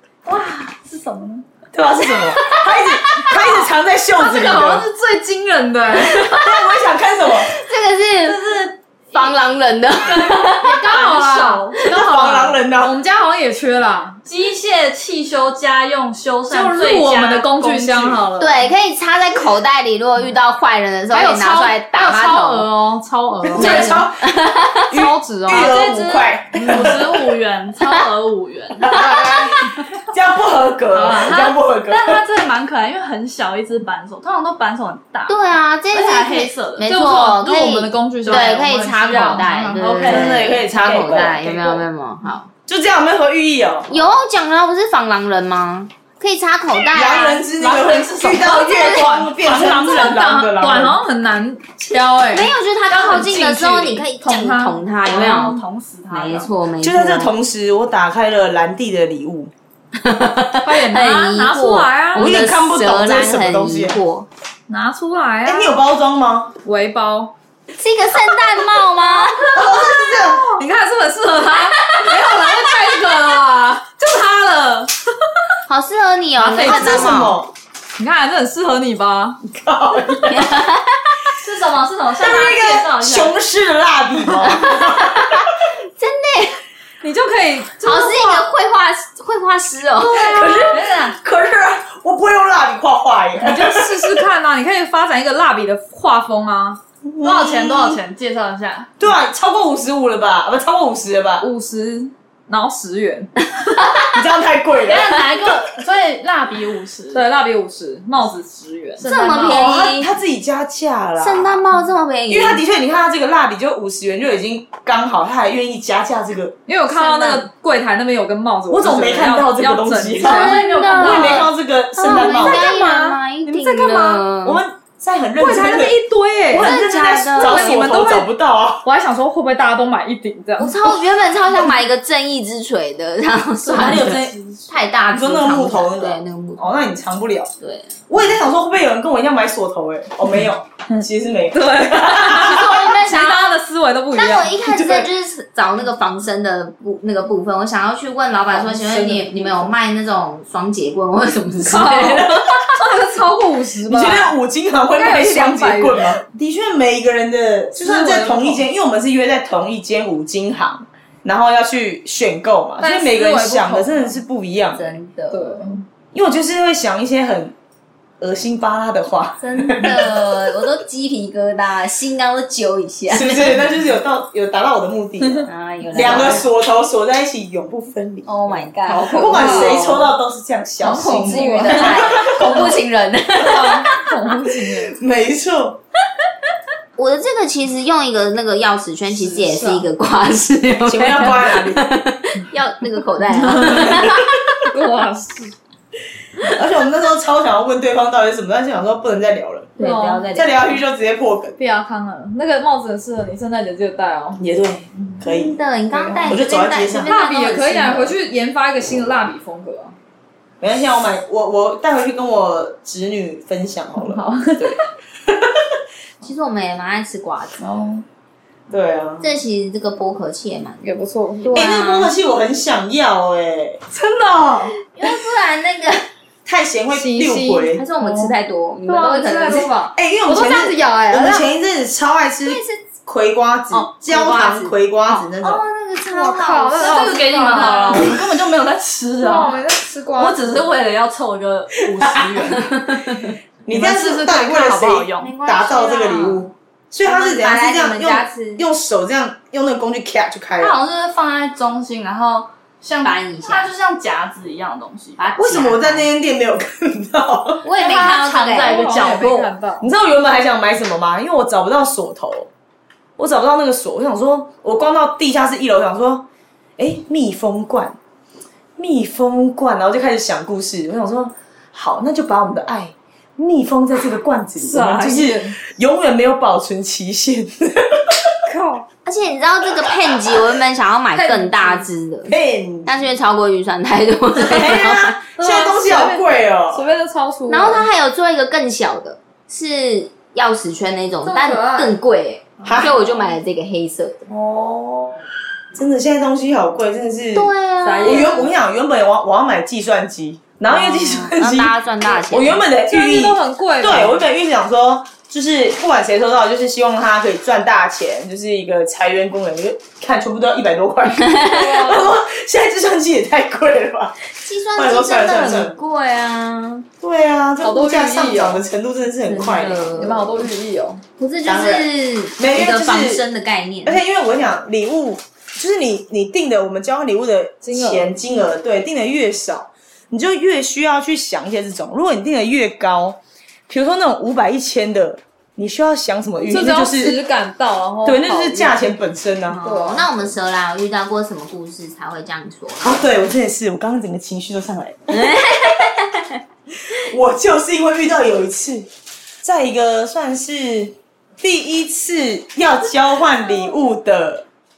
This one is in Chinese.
是什么呢？对啊，是什么？他一直他一直藏在袖子这里个好像的。是最惊人的欸，那我想看什么？这个是这是防狼人的，刚好手啦，啊防狼常人啊我呐、们家好像也缺啦，机械、汽修、家用、修就缮最入我佳们的工具具箱好了。，对，可以插在口袋里。如果遇到坏人的时候，还可有以拿超出来还打有他超头。额哦，超额哦，这个超超值哦余。额这只五块，五十五元，超额五元。 这样不合格，啊这样不合格。但它真的蛮可爱，因为很小一只扳手，通常都扳手很大。对啊，这而且还是黑色的没这不错，错，可入以我们的工具箱，对，我可们以很插需要口袋，嗯对对 OK 对，真的可以插口口袋，袋有没有？有没有？好，就这样，我们合寓意哦。有讲了，不是防狼人吗？可以插口袋啊狼人。之那个会遇到月光变成长正狼的短狼短哦人，好像很难敲哎、没有，就是他靠近的时候，刚很近距离你可以这样捅他捅他，有没有？捅死它。没。错，没错。就在这同时，我打开了兰蒂的礼物，快点拿很疑惑拿出来啊我我，也的看不懂蛇这男是什么很东西疑惑，拿出来哎，啊你！有包装吗？围包，是一个圣诞帽吗？你看是不是很适合他？ 没有啦，又太这个了啦，就他了。好适合你哦，对你啊，看这是什么？你看，这很适合你吧？靠，是什么？是什么？向大家介那绍个一下。熊式蜡笔吗？真的耶，你就可以，好是一个绘画绘画师哦。可是啊等等 可是我不会用蜡笔画画耶。你就试试看啊！你可以发展一个蜡笔的画风啊，多少钱？多少钱？介绍一下。对啊，超过五十五了吧？啊不，超过五十了吧？五十，然后十元，你这样太贵等了一。下哪一个？所以蜡笔五十。对，蜡笔五十，帽子十元，圣诞帽，这么便宜哦，他他自己加价啦。圣诞帽这么便宜，因为他的确，你看他这个蜡笔就五十元就已经刚好，他还愿意加价这个，因为我看到那个柜台那边有根帽子，我怎么就觉得没看到要这个东西要整我也没有看我也到没看到这个圣那我诞们帽应。该你也买一顶在干嘛你们在干嘛了我们在很认柜真台那边的，一堆哎、我很认真在找锁头找不到啊。我还想说会不会大家都买一顶这我样？超原本超想买一个正义之锤的，然后哪算里有了，这？太大只，你说那个木头那个对，那个木头，哦，那你藏不了。对，我也在想说，会不会有人跟我一样买锁头？哎，哦，没有，其实没有。对，其实我原本其想实要。大家的思维都不一但样我。一开始真的就是找那个防身的部那个部分，我想要去问老板说，防身请的问部你分你们有卖那种双节棍或者什么之靠， 类的？那个超过五十你吧觉？得五金行会卖双节棍吗？的确，每一个人的就算在同一间，因为我们是约在同一间五金行，然后要去选购嘛，所但以每个人想的思维不同真的是不一样。真的，对，因为我就是会想一些很恶心巴拉的话，真的，我都鸡皮疙瘩，心肝都揪一 下。是不是？那就是有到有达到我的目的， 啊，有两个锁头锁在一起，永不分离。 ，Oh my god，好恐怖 不管谁抽到都是这样，小恐心怖的爱，恐怖情人。恐怖情人。没错，我的这个其实用一个那个钥匙圈，其实也是一个挂饰，请问要刮哪里？ 要那个口袋啊。哇塞！ 而且我们那时候超想要问对方到底是什么，但是想说不能再聊 了，对，哦不要再再聊。聊下去就直接破梗。不要看了，那个帽子很适合你，圣诞节记得戴哦。也对，可以真。的，你刚刚戴我就走在街上蜡笔也可以啊，回。去研发一个新的蜡笔风格啊。没关系，啊，我买我我带回去跟我侄女分享好了。好对啊其实我们也蛮爱吃瓜子，哦， 对啊。这其实这个剥壳器也蛮，也不错。对哎、那个啊剥壳器我很想要哎、真的哦？因为不然 那个太咸会洗六洗回还。是我们吃太多，你对们都啊，会你可吃太能多吧？哎、因为我我们都前这样子阵咬哎，我那们前一阵子超爱吃葵瓜子哦、焦糖葵葵瓜子那种。哦，那个超好好吃吃，这个给你们好了，我们根本就没有在吃哦哇，我啊。们在吃瓜子，我只是为了要凑一个 五十元，你们但试是试到底看为了看好不好谁用。打造这个礼物？所以他是怎样？买是来这样你们家用吃用手这样用那个工具咔就开它了。好像是放在中心，然后像翻一下它就像夹子一样的东西。把它夹为什么我在那间店没有看到？我也没看到这它藏在一个欸个角我落好像也没看到你知道我原本还想买什么吗？因为我找不到锁头，我找不到那个锁，我想说，我逛到地下室一楼，想说，哎、密封罐，密封罐，然后就开始想故事。我想说，好，那就把我们的爱密封在这个罐子里， 傻我们就是眼永远没有保存期限。靠，而且你知道这个片集，我原本想要买更大只的， Man，但是因为超过预算太多了。哎呀，现在东西好贵 随哦、便都超出。然后它还有做一个更小的，是钥匙圈那种这，么可爱但更贵、哈欸，所以我就买了这个黑色的。哦，真的，现在东西好贵，真的是。对啊，我原我跟你讲，原本我要我要买计算机，然后因为计算让机，大家赚大钱。我原本的现在寓意都很贵，对，我本来预想说，就是不管谁抽到，就是希望他可以赚大钱，就是一个财源工人。因为看全部都要一百多块，然后现在计算机也太贵了吧？计算机真的很贵啊，对啊，这好多物价寓意上哦涨的程度真的是很快真的的。你们好多寓意哦。不是就当是然没一有就个是防身的概念而。且因为我跟你讲，礼物就是你你定的，我们交换礼物的金额钱金额，对，定的越少，你就越需要去想一些这种。如果你定的越高，比如说那种五百一千的，你需要想什么寓意？这只那要就是实感到，然后对，那就是价好钱本身啊。哦，那我们蛇啦，有遇到过什么故事才会这样说？啊，对我真的是，我刚刚整个情绪都上来了。我就是因为遇到有一次，在一个算是第一次要交换礼物的